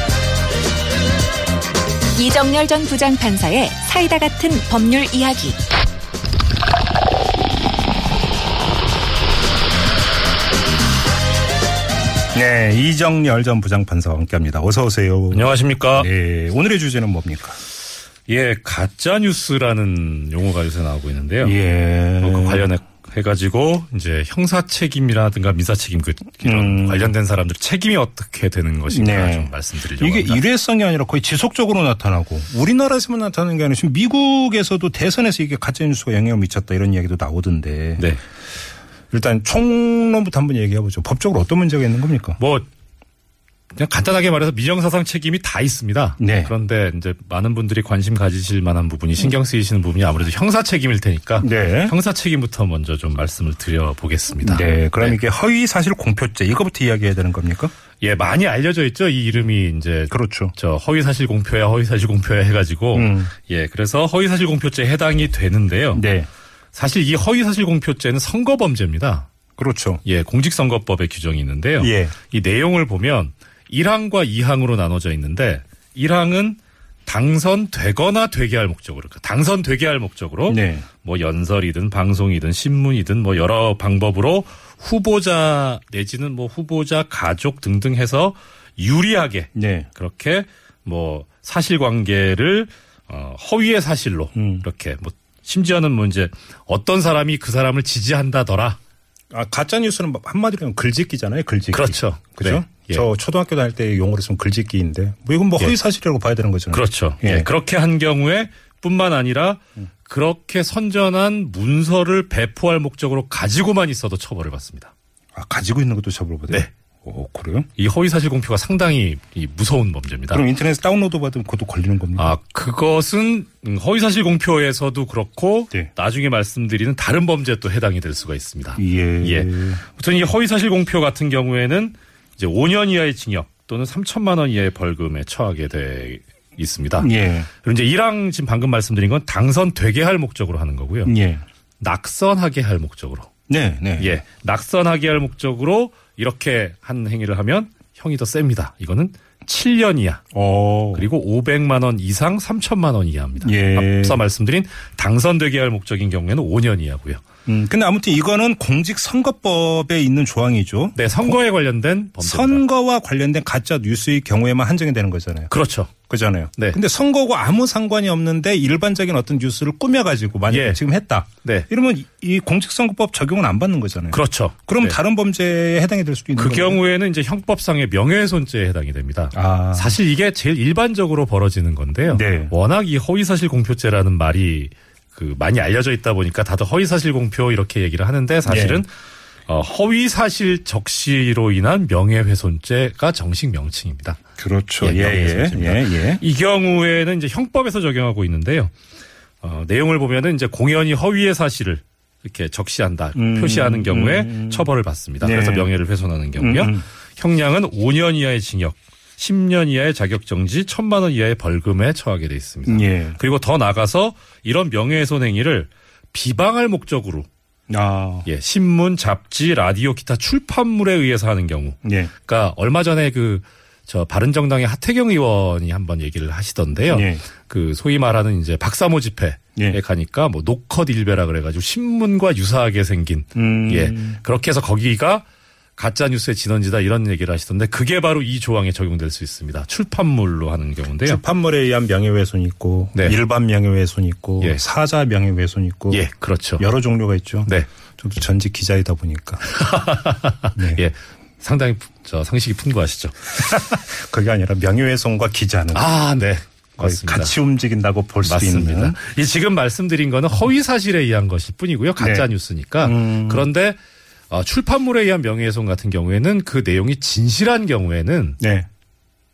이정열 전 부장판사의 사이다 같은 법률 이야기. 네, 이정열 전 부장판사와 함께합니다. 어서 오세요. 안녕하십니까. 네, 오늘의 주제는 뭡니까? 예, 가짜 뉴스라는 용어가 요새 나오고 있는데요. 예, 어, 그 관련해 해가지고 이제 형사 책임이라든가 민사 책임 그 이런 음. 관련된 사람들 책임이 어떻게 되는 것인가 네. 좀 말씀드리려고 이게 합니다. 일회성이 아니라 거의 지속적으로 나타나고 우리나라에서만 나타나는 게 아니라 지금 미국에서도 대선에서 이게 가짜 뉴스가 영향을 미쳤다 이런 이야기도 나오던데 네, 일단 총론부터 한번 얘기해 보죠. 법적으로 어떤 문제가 있는 겁니까? 뭐 그냥 간단하게 말해서 민형사상 책임이 다 있습니다. 네. 그런데 이제 많은 분들이 관심 가지실 만한 부분이 신경 쓰이시는 부분이 아무래도 형사 책임일 테니까 네. 형사 책임부터 먼저 좀 말씀을 드려보겠습니다. 네, 그럼 이게 허위 사실 공표죄 이거부터 이야기해야 되는 겁니까? 예, 많이 알려져 있죠. 이 이름이 이제 그렇죠. 저 허위사실 공표야 허위사실 공표야 해가지고 음. 예 그래서 허위사실 공표죄에 해당이 되는데요. 네, 사실 이 허위사실 공표죄는 선거범죄입니다. 그렇죠. 예 공직선거법의 규정이 있는데요. 예. 이 내용을 보면 1항과 2항으로 나눠져 있는데 1항은 당선되거나 되게 할 목적으로 그러니까 당선되게 할 목적으로 네. 뭐 연설이든 방송이든 신문이든 뭐 여러 방법으로 후보자 내지는 뭐 후보자 가족 등등 해서 유리하게 네, 그렇게 뭐 사실관계를 어, 허위의 사실로 음. 이렇게 뭐 심지어는 뭐 이제 어떤 사람이 그 사람을 지지한다더라. 아, 가짜 뉴스는 한마디로 하면 글짓기잖아요. 글짓기. 그렇죠. 그죠? 네. 예. 저 초등학교 다닐 때 용어로 쓰면 글짓기인데 뭐 이건 뭐 허위 예. 사실이라고 봐야 되는 거잖아요. 그렇죠. 예. 예, 음. 그렇게 한 경우에 뿐만 아니라 그렇게 선전한 문서를 배포할 목적으로 가지고만 있어도 처벌을 받습니다. 아, 가지고 있는 것도 처벌받아요. 네. 오, 그래요? 이 허위사실 공표가 상당히 이 무서운 범죄입니다. 그럼 인터넷에 다운로드 받으면 그것도 걸리는 겁니까? 아, 그것은 음, 허위사실 공표에서도 그렇고 네. 나중에 말씀드리는 다른 범죄에 또 해당이 될 수가 있습니다. 예. 예. 보통 이 허위사실 공표 같은 경우에는 이제 5년 이하의 징역 또는 3천만 원 이하의 벌금에 처하게 돼 있습니다. 예. 그리고 이제 1항 지금 방금 말씀드린 건 당선되게 할 목적으로 하는 거고요. 예. 낙선하게 할 목적으로. 네, 네. 예. 낙선하게 할 목적으로 이렇게 한 행위를 하면 형이 더 셉니다. 이거는 7년 이하. 어. 그리고 500만 원 이상 3천만 원 이하입니다. 예. 앞서 말씀드린 당선되게 할 목적인 경우에는 5년 이하고요. 음, 근데 아무튼 이거는 공직 선거법에 있는 조항이죠. 네, 선거에 관련된 범죄입니다. 선거와 관련된 가짜 뉴스의 경우에만 한정이 되는 거잖아요. 그렇죠. 그잖아요. 네. 근데 선거고 아무 상관이 없는데 일반적인 어떤 뉴스를 꾸며가지고 만약에 예. 지금 했다. 네. 이러면 이- 이 공직선거법 적용은 안 받는 거잖아요. 그렇죠. 그럼 네. 다른 범죄에 해당이 될 수도 있는 그 거예요. 경우에는 이제 형법상의 명예훼손죄에 해당이 됩니다. 아. 사실 이게 제일 일반적으로 벌어지는 건데요. 네. 워낙 이 허위사실 공표죄라는 말이 그 많이 알려져 있다 보니까 다들 허위사실 공표 이렇게 얘기를 하는데 사실은 네. 어, 허위사실 적시로 인한 명예훼손죄가 정식 명칭입니다. 그렇죠. 예, 예, 예, 명예훼손죄입니다. 예, 이 경우에는 이제 형법에서 적용하고 있는데요. 어, 내용을 보면은 이제 공연이 허위의 사실을 이렇게 적시한다, 음, 표시하는 경우에 음, 음. 처벌을 받습니다. 네. 그래서 명예를 훼손하는 경우요. 음, 음. 형량은 5년 이하의 징역, 10년 이하의 자격정지, 1천만 원 이하의 벌금에 처하게 돼 있습니다. 예. 예. 그리고 더 나가서 이런 명예훼손 행위를 비방할 목적으로 아, 예, 신문, 잡지, 라디오, 기타 출판물에 의해서 하는 경우 예. 그러니까 얼마 전에 그 저 바른정당의 하태경 의원이 한번 얘기를 하시던데요. 예. 그 소위 말하는 이제 박사모 집회에 예. 가니까 뭐 노컷 일베라 그래가지고 신문과 유사하게 생긴 음. 예 그렇게 해서 거기가 가짜 뉴스의 진원지다 이런 얘기를 하시던데 그게 바로 이 조항에 적용될 수 있습니다. 출판물로 하는 네. 경우인데요. 출판물에 의한 명예훼손이 있고 네. 일반 명예훼손이 있고 예. 사자 명예훼손이 있고 예, 그렇죠. 여러 종류가 있죠. 네, 저도 전직 기자이다 보니까 네. 예, 상당히 부- 저 상식이 풍부하시죠. 그게 아니라 명예훼손과 기자는 아, 네, 거의 맞습니다. 같이 움직인다고 볼 수 있는 맞습니다. 이 지금 말씀드린 거는 허위 사실에 의한 것일 뿐이고요. 가짜 네. 뉴스니까. 음. 그런데 어, 출판물에 의한 명예훼손 같은 경우에는 그 내용이 진실한 경우에는 네.